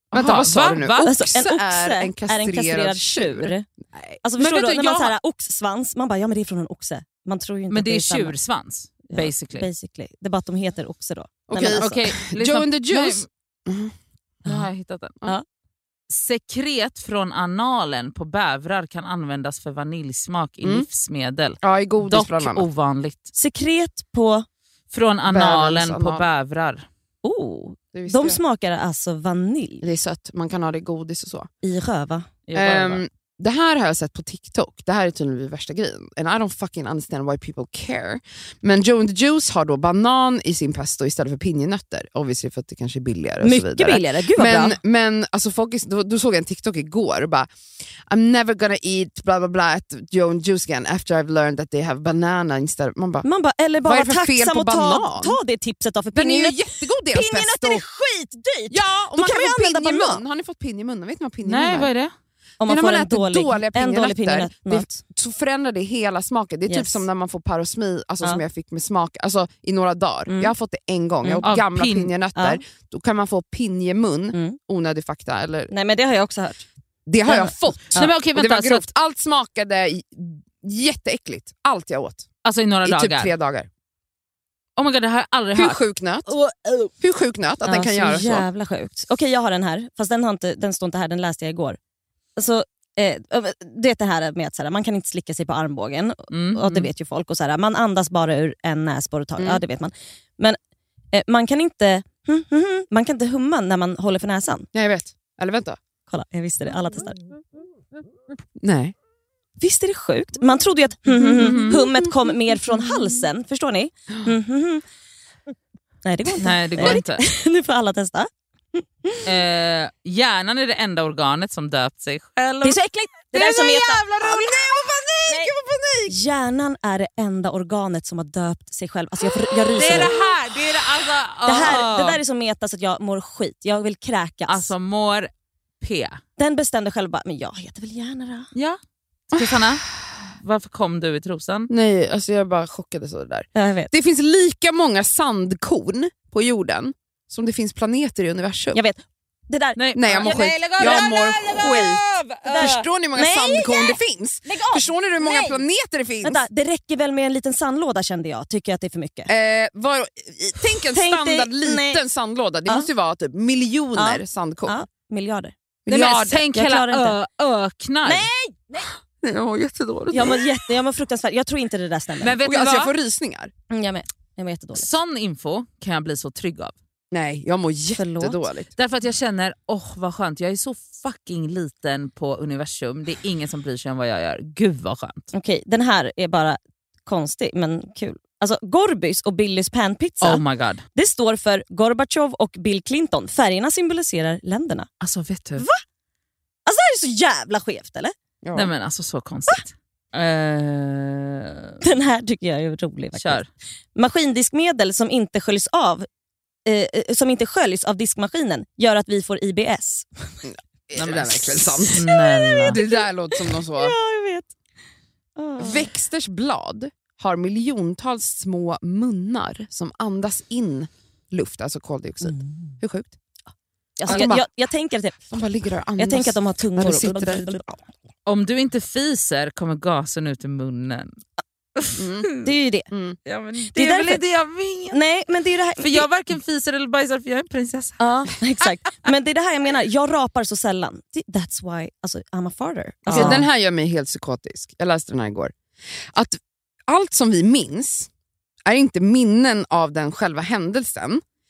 Vänta, Aha, vad sa va? du nu? Va? Oxe, Alltså, en oxe är en kastrerad, tjur. Nej. Alltså, Men förstår vet du, du, när man jag- säger oxsvans, man bara ja men det är från en oxe. Man tror ju inte Men att det är samma. tjursvans, Ja, liksom. basically. basically. Det är bara att de heter oxe då. Okej, men alltså- Okej, lyssna- Joe and the Nej, Juice. Nu har jag hittat den. Ja. Sekret från analen på bävrar kan användas för vaniljsmak i Mm. livsmedel. Ja, i godis Dock bland annat. ovanligt. Sekret på... Från analen Bäverns på anal. bävrar. Oh, Det visste de jag. smakar alltså vanilj det är sött, man kan ha det i godis och så. i röva. Jag bara, Ehm, det här har jag sett på TikTok. Det här är tydligen det värsta grejen. And I don't fucking understand why people care. Men Joe and the Juice har då banan i sin pesto istället för pinjenötter. Obviously för att det kanske är billigare. Och så Mycket vidare. billigare, gud vad Men, bra. men alltså folk, är- då, då såg jag en TikTok igår och bara I'm never gonna eat bla bla bla at Joe and Juice again after I've learned that they have banana instead. Man bara, Man bara, eller bara Vad är vara det för fel tacksam på och ta, banan? ta det tipset då, för den är ju pinjenöt- jättegod deras pinjenötter är pesto. skitdyrt! Ja, och Då man kan kan man ju få pinje använda i banan. mun. Har ni fått pinje i munnen? Vet ni vad pinje i Nej, munnen vad är det? Om Det är man när får man en äter dålig, dåliga en dålig pinjenötter. pinjenöt. så förändrar det hela smaken. Det är typ Yes. som när man får parosmi, alltså Ja. som jag fick med smak alltså, i några dagar. Mm. Jag har fått det en gång, jag Mm. har åt Av gamla pin- pinjenötter. Då kan man få pinjemun, Mm. onödig fakta. Eller, Nej men det har jag också hört. det har Ja. jag fått. Nej, men okej, Och det vänta, var så grovt. att, Allt smakade j- jätteäckligt. Allt jag åt alltså i några i typ dagar. tre dagar. Oh my god, det här Oh. har jag aldrig Hur hört. sjuk nöt? Hur sjuk nöt att den kan så göra så? jävla sjukt. Okej, jag har den här. Fast den, har inte, den står inte här, den läste jag igår. Alltså, eh, du vet det här med att så här, man kan inte slicka sig på armbågen. Mm. Ja, det vet ju folk. Och så här, man andas bara ur en näsborre och tar- Mm. Ja, det vet man. Men eh, man, kan inte, mm, mm, mm, man kan inte humma när man håller för näsan. Nej, jag vet. Eller vänta. Kolla, jag visste det. Alla testar. Nej. Visst är det sjukt? Man trodde ju att mm, mm, mm, hummet kom mer från halsen. Förstår ni? Mm, mm, mm. Nej, det går inte. Nej, det går inte. nu får alla testa. Eh, hjärnan är det enda organet som döpt sig själv. Det är så äckligt! Det, där som heter- roligt! Nej, vad panik! Nej. jag får panik! Hjärnan är det enda organet som har döpt sig själv. Alltså jag, får- jag Det ryser. nu. är det här! Det, är det, alltså, det, här, åh. det där är så meta så att jag mår skit. Jag vill kräkas. Alltså mår P. Den bestämde själv bara, men jag heter väl hjärna då? Ja. Susanna, varför kom du i trosan? Nej, alltså jag bara chockades av det där. Ja, jag vet. Det finns lika många sandkorn på jorden som det finns planeter i universum. Jag vet. Det där, Nej, jag mår skit. lägg av, Jag lägg av, mår lägg av! där. Förstår ni hur många Äh, Nej, sandkorn det finns? Lägg av! Förstår ni hur många Nej. planeter det finns? Vänta, det räcker väl med en liten sandlåda kände jag. Tycker jag att det är för mycket. Eh, var, tänk en Tänk dig- standard nej. liten sandlåda. Det Ja. måste ju vara typ miljoner Ja. sandkorn. Ja, miljarder. Nej, men, Miljarder. tänk Jag hela klarar ö, öknar. Nej! Nej, Jag mår jättedåligt. Jag mår, jätte, jag mår fruktansvärt. Jag tror inte det där stämmer. Men vet Och du jag, alltså, jag vad? får rysningar. Mm, jag med. Jag mår jättedåligt. Sån info kan jag bli så trygg av. Nej, jag mår Förlåt? jättedåligt. Därför att jag känner, åh vad skönt, jag är så fucking liten på universum. Det är ingen som bryr sig om vad jag gör. Gud vad skönt. Okej, den här är bara konstig men kul. Alltså Gorbys och Billys panpizza. Oh my god. Det står för Gorbachev och Bill Clinton. Färgerna symboliserar länderna. Alltså vet du? Alltså det här är så jävla skevt eller? Ja. Nej men alltså så konstigt. Eh, Den här tycker jag är rolig. Faktiskt. kör. Maskindiskmedel som inte sköljs av eh, eh, som inte sköljs av diskmaskinen gör att vi får IBS. det där är verkligen sant. Snälla. Det där låter som någon så. jag vet. Ah. Växters blad har miljontals små munnar som andas in luft, alltså koldioxid. Mm. Hur sjukt? Alltså, De jag, bara- jag, jag tänker att det, De bara ligger där och andas. jag tänker att de har när tungor. det och- sitter där. Om du inte fiser kommer gasen ut ur munnen. Mm. Det är ju det. Ja, men det, Det är är väl därför- det jag vet. Nej, men det är det här. För jag varken fiser eller bajsar för jag är en prinsessa. Ja, exakt. Men det är det här jag menar. Jag rapar så sällan. Det- That's why alltså, I'm a farter. Alltså, Okej, Den här gör mig helt psykotisk. Jag läste den här igår. Att allt som vi minns är inte minnen av den själva händelsen,